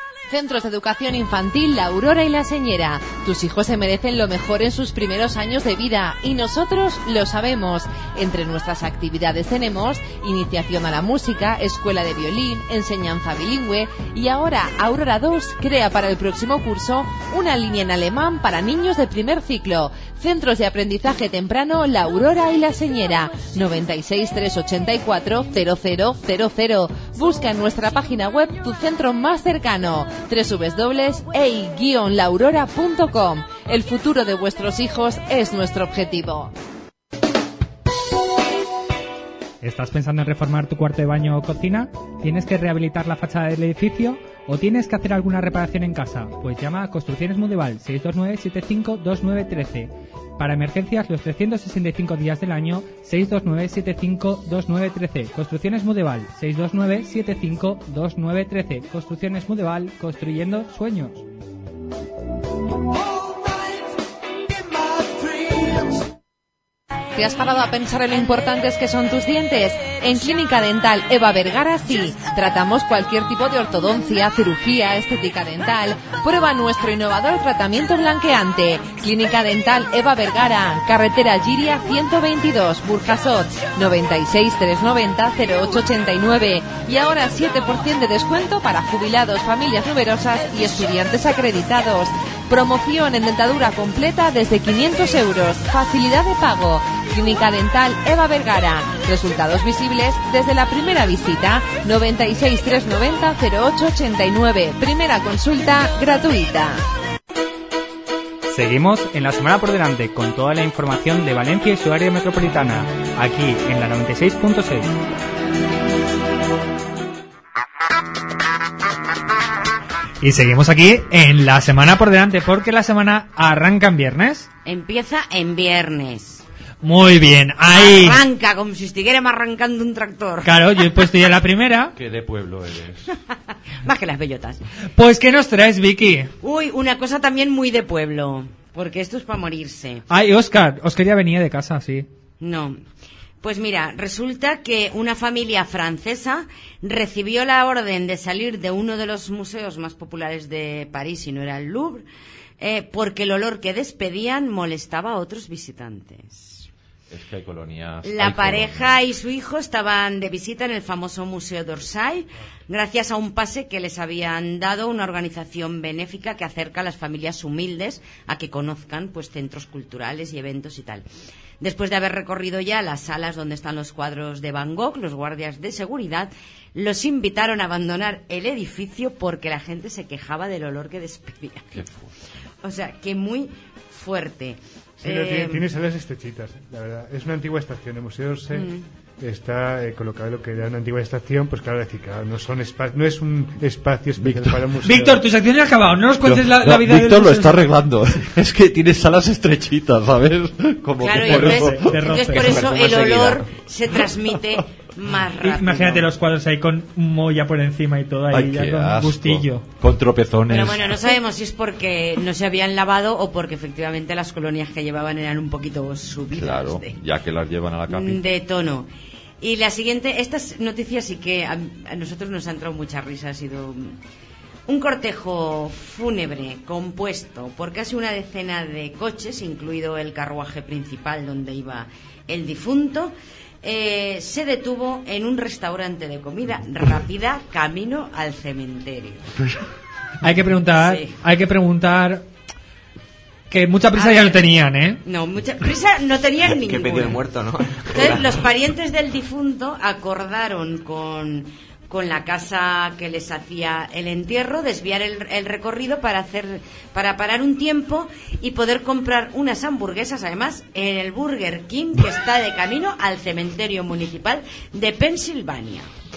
Centros de Educación Infantil La Aurora y La Señera. Tus hijos se merecen lo mejor en sus primeros años de vida y nosotros lo sabemos. Entre nuestras actividades tenemos iniciación a la música, escuela de violín, enseñanza bilingüe y ahora Aurora 2 crea para el próximo curso una línea en alemán para niños de primer ciclo. Centros de aprendizaje temprano La Aurora y La Señera. 96 384 0000. Busca en nuestra página web tu centro más cercano www.ei-laurora.com. El futuro de vuestros hijos es nuestro objetivo. ¿Estás pensando en reformar tu cuarto de baño o cocina? ¿Tienes que rehabilitar la fachada del edificio? ¿O tienes que hacer alguna reparación en casa? Pues llama a Construcciones Mudeval 629-752913. Para emergencias los 365 días del año 629-752913. Construcciones Mudeval 629-752913. Construcciones Mudeval construyendo sueños. ¿Te has parado a pensar en lo importantes que son tus dientes? En Clínica Dental Eva Vergara sí. Tratamos cualquier tipo de ortodoncia, cirugía, estética dental. Prueba nuestro innovador tratamiento blanqueante. Clínica Dental Eva Vergara, carretera Giria 122, Burjasot, 96 390 0889. Y ahora 7% de descuento para jubilados, familias numerosas y estudiantes acreditados. Promoción en dentadura completa desde 500 euros. Facilidad de pago. Clínica Dental Eva Vergara. Resultados visibles desde la primera visita. 96 390 0889. Primera consulta gratuita. Seguimos en la semana por delante con toda la información de Valencia y su área metropolitana, aquí en la 96.6. Y seguimos aquí en la semana por delante, porque la semana arranca en viernes. Empieza en viernes. Muy bien, ahí. Arranca como si estuviéramos arrancando un tractor. Claro, yo he puesto ya la primera. Que de pueblo eres. Más que las bellotas. Pues, ¿qué nos traes, Vicky? Uy, una cosa también muy de pueblo. Porque esto es para morirse. Ay, Oscar, Oscar ya venía de casa, sí. No. Pues mira, resulta que una familia francesa recibió la orden de salir de uno de los museos más populares de París, y no era el Louvre, eh, porque el olor que despedían molestaba a otros visitantes. Es que hay colonias. La hay pareja y su hijo estaban de visita en el famoso Museo d'Orsay gracias a un pase que les habían dado una organización benéfica que acerca a las familias humildes a que conozcan pues centros culturales y eventos y tal. Después de haber recorrido ya las salas donde están los cuadros de Van Gogh, los guardias de seguridad los invitaron a abandonar el edificio porque la gente se quejaba del olor que despedía. O sea, que muy fuerte. Sí, no, Eh, tiene, tiene salas estrechitas, la verdad. Es una antigua estación. El Museo Orsay Mm. Está eh, colocado en lo que era una antigua estación. Pues claro, decir, claro, no, son no es un espacio especial para un museo. Víctor, tu sección ya ha acabado. No nos cuentes la, No, la vida Víctor lo museo. está arreglando. Es que tiene salas estrechitas, ¿sabes? Como Claro, que y por entonces, eso- entonces por eso el olor se transmite más rápido. Imagínate los cuadros ahí con molla por encima y todo ahí, Ay, ya qué con asco. gustillo. Con tropezones. Pero bueno, no sabemos si es porque no se habían lavado o porque efectivamente las colonias que llevaban eran un poquito subidas Claro, de, ya que las llevan a la capi. de tono. Y la siguiente, estas noticias sí que a, a nosotros nos ha entrado mucha risa. Ha sido un cortejo fúnebre compuesto por casi una decena de coches, incluido el carruaje principal donde iba el difunto. Eh, se detuvo en un restaurante de comida rápida camino al cementerio. Hay que preguntar, Sí. hay que preguntar que mucha prisa ya no tenían, ¿eh? No, mucha prisa no tenían Que ninguna. pedido el muerto, ¿no? Entonces, los parientes del difunto acordaron con, con la casa que les hacía el entierro desviar el, el recorrido para hacer para parar un tiempo y poder comprar unas hamburguesas además en el Burger King que está de camino al cementerio municipal de Pensilvania.